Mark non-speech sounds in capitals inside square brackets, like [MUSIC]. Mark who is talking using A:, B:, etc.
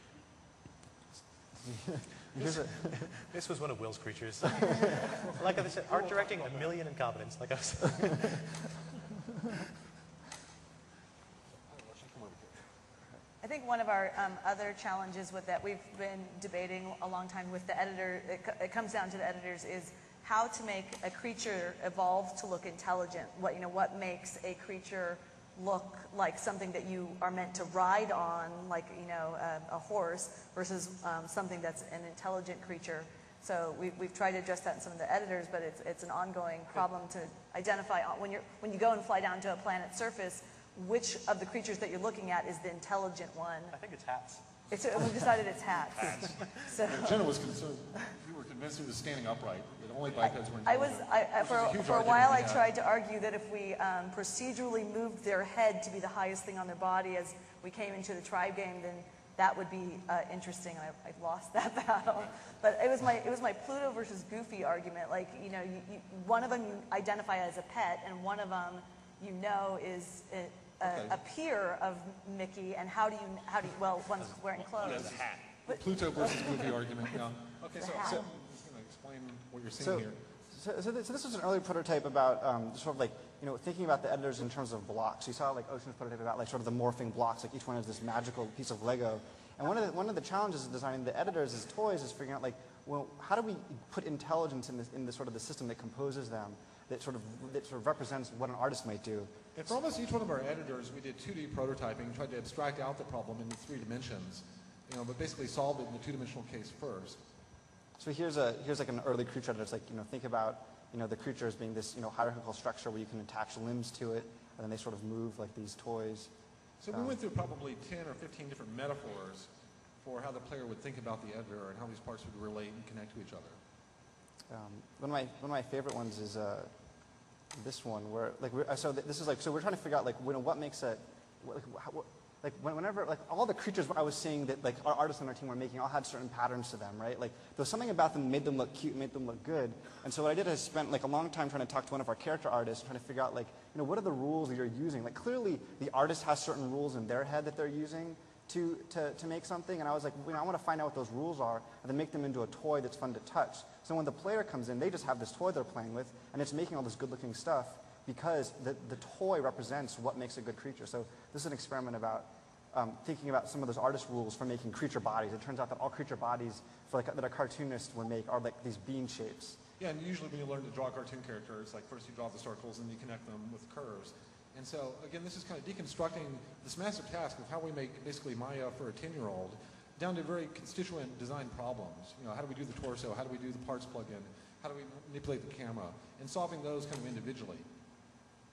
A: things. [LAUGHS] this, this was one of Will's creatures. [LAUGHS] like I said, art directing, a million incompetence. Like I was. [LAUGHS]
B: I think one of our um, other challenges with that we've been debating a long time with the editor, it, it, comes down to the editors, is how to make a creature evolve to look intelligent. What, you know, what makes a creature look like something that you are meant to ride on, like, you know, a, a horse, versus um, something that's an intelligent creature. So we, we've tried to address that in some of the editors, but it's, it's an ongoing problem to identify when, you're, when you go and fly down to a planet's surface, which of the creatures that you're looking at is the intelligent one.
A: I think it's hats.
B: It's, we decided it's hats. hats. [LAUGHS]
C: So. Jenna was concerned. You were convinced it was standing upright. That only bipeds were.
B: I was. I, I, for, a, for a while, I tried to argue that if we um, procedurally moved their head to be the highest thing on their body as we came into the tribe game, then that would be uh, interesting. I, I, lost that [LAUGHS] battle, but it was my it was my Pluto versus Goofy argument. Like you know, you, you, one of them you identify as a pet, and one of them you know is. It, a, okay. a, peer of Mickey, and how do you, how do you, well, one's wearing clothes.
C: a hat. But, Pluto versus Goofy argument, yeah. Okay, so, so I'm just going to explain what you're seeing
D: so,
C: here.
D: So, so, this, so, this was an early prototype about um, sort of like, you know, thinking about the editors in terms of blocks. You saw like Ocean's prototype about like sort of the morphing blocks, like each one is this magical piece of Lego. And one of the, one of the challenges of designing the editors as toys is figuring out like, well, how do we put intelligence in, this, in the sort of the system that composes them? that sort of that sort of represents what an artist might do.
C: And for almost each one of our editors, we did 2D prototyping, tried to abstract out the problem into three dimensions, you know, but basically solve it in the two-dimensional case first.
D: So here's a here's like an early creature. It's like you know think about you know the creature as being this you know hierarchical structure where you can attach limbs to it, and then they sort of move like these toys.
C: So um, we went through probably 10 or 15 different metaphors for how the player would think about the editor and how these parts would relate and connect to each other.
D: Um, one of my one of my favorite ones is uh, this one where like so this is like so we're trying to figure out like you know, what makes a like, how, like whenever like all the creatures I was seeing that like our artists on our team were making all had certain patterns to them, right? Like there was something about them made them look cute, made them look good. And so what I did is spent like a long time trying to talk to one of our character artists, trying to figure out like you know what are the rules that you're using. Like clearly the artist has certain rules in their head that they're using to to to make something, and I was like, you know, I want to find out what those rules are and then make them into a toy that's fun to touch. So when the player comes in, they just have this toy they're playing with, and it's making all this good-looking stuff because the, the toy represents what makes a good creature. So this is an experiment about um, thinking about some of those artist rules for making creature bodies. It turns out that all creature bodies like, that a cartoonist would make are like these bean shapes.
C: Yeah, and usually when you learn to draw a cartoon character, it's like first you draw the circles and you connect them with curves. And so, again, this is kind of deconstructing this massive task of how we make basically Maya for a 10-year-old down to very constituent design problems. You know, how do we do the torso? How do we do the parts plug-in? How do we manipulate the camera? And solving those kind of individually.